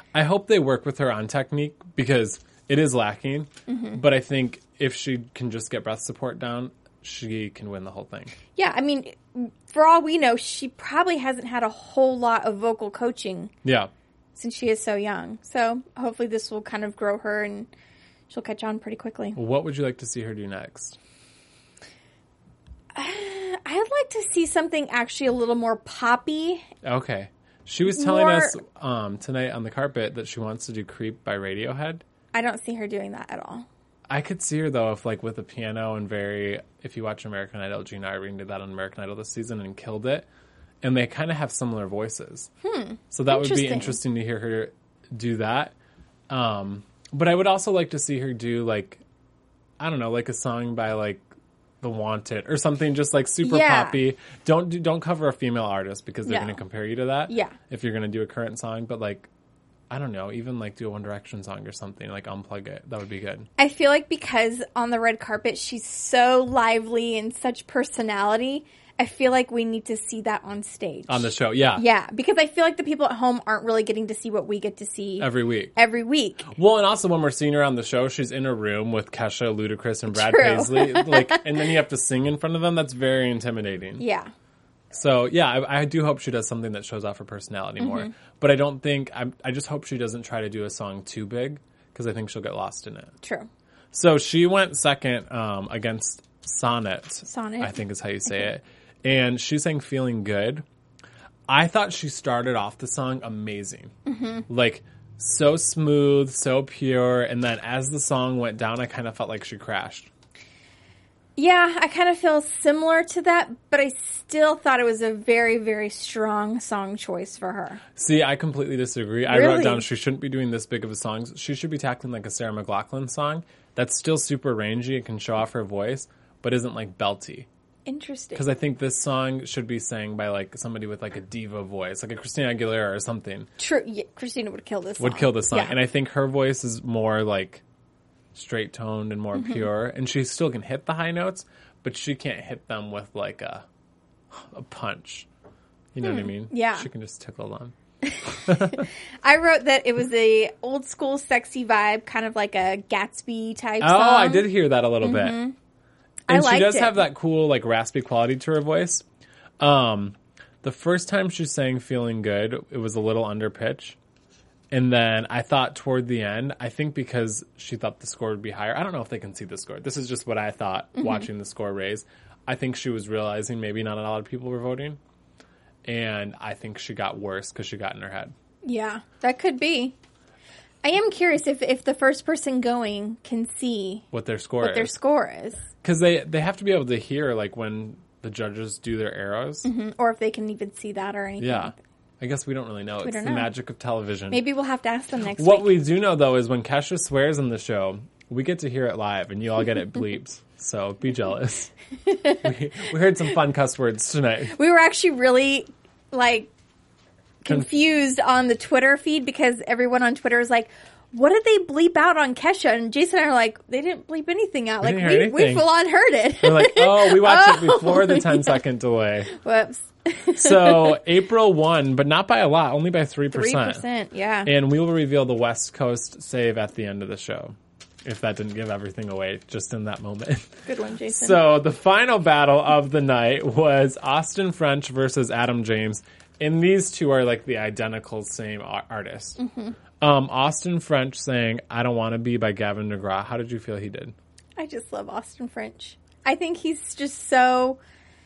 I hope they work with her on technique because it is lacking. But I think if she can just get breath support down, she can win the whole thing. Yeah, I mean, for all we know, she probably hasn't had a whole lot of vocal coaching Yeah. since she is so young. So hopefully, this will kind of grow her and she'll catch on pretty quickly. What would you like to see her do next? I'd like to see something actually a little more poppy. Okay. She was telling More- us um, tonight on the carpet that she wants to do "Creep" by Radiohead. I don't see her doing that at all. I could see her though if like with a piano and very if you watch American Idol, Gina Irene did that on American Idol this season and killed it. And they kind of have similar voices. So that would be Hmm. Interesting. interesting to hear her do that. Um, but I would also like to see her do like I don't know, like a song by like The Wanted or something just like super Yeah. poppy. Don't do, don't cover a female artist because they're No. going to compare you to that. Yeah. If you're going to do a current song, but like I don't know, even like do a One Direction song or something, like unplug it. That would be good. I feel like because on the red carpet she's so lively and such personality, I feel like we need to see that on stage. On the show, yeah. yeah, because I feel like the people at home aren't really getting to see what we get to see Every Oh. week. every week. Well, and also when we're seeing her on the show, she's in a room with Kesha, Ludacris, and Brad True. Paisley. Like, and then you have to sing in front of them. That's very intimidating. Yeah. So yeah, I, I do hope she does something that shows off her personality Mm-hmm. more. But I don't think I, I just hope she doesn't try to do a song too big because I think she'll get lost in it. True. So she went second um, against Sonnet. Sonnet. I think is how you say it. And she sang "Feeling Good." I thought she started off the song amazing, Mm-hmm. like so smooth, so pure. And then as the song went down, I kind of felt like she crashed. Yeah, I kind of feel similar to that, but I still thought it was a very, very strong song choice for her. See, I completely disagree. I wrote Really? down she shouldn't be doing this big of a song. She should be tackling like a Sarah McLaughlin song that's still super rangy and can show off her voice, but isn't like belty. Interesting. Because I think this song should be sang by like somebody with like a diva voice, like a Christina Aguilera or something, True. Yeah, Christina would kill this. would song. kill this song. Yeah. And I think her voice is more like straight toned and Mm-hmm. more pure, and she still can hit the high notes, but she can't hit them with like a a punch. You know what I mean? Hmm. yeah. she can just tickle them. I wrote that it was a old school sexy vibe, kind of like a Gatsby type. Oh, song. I did hear that a little Mm-hmm. bit. And she liked does it. have that cool, like raspy quality to her voice. Um, the first time she sang "Feeling Good," it was a little under pitch, and then I thought toward the end, I think because she thought the score would be higher. I don't know if they can see the score. This is just what I thought Mm-hmm. watching the score raise. I think she was realizing maybe not a lot of people were voting, and I think she got worse because she got in her head. Yeah, that could be. I am curious if if the first person going can see What their score what their is. score is, because they they have to be able to hear like when the judges do their arrows. mm-hmm, or if they can even see that or anything. Yeah, I guess we don't really know. it's don't the know. magic of television. Maybe we'll have to ask them next what week. we do know though is when Kesha swears in the show, we get to hear it live, and you all get it bleeped. So be jealous. we, we heard some fun cuss words tonight. We, were actually really like confused on the Twitter feed because everyone on Twitter was like. What did they bleep out on Kesha? And Jason and I are like, they didn't bleep anything out. Like didn't we, hear we anything. full on heard it. We're like, oh, we watched it before Oh. the 10 second delay. Whoops, So April won, but not by a lot, only by 3%. three percent. Yeah, And we will reveal the West Coast save at the end of the show. If that didn't give everything away just in that moment. good one, Jason. So the final battle of the night was Austin French versus Adam James, and these two are like the identical same ar- artist. Um, Austin French saying "I Don't Want to Be" by Gavin DeGraw. How did you feel he did? I just love Austin French. I think he's just so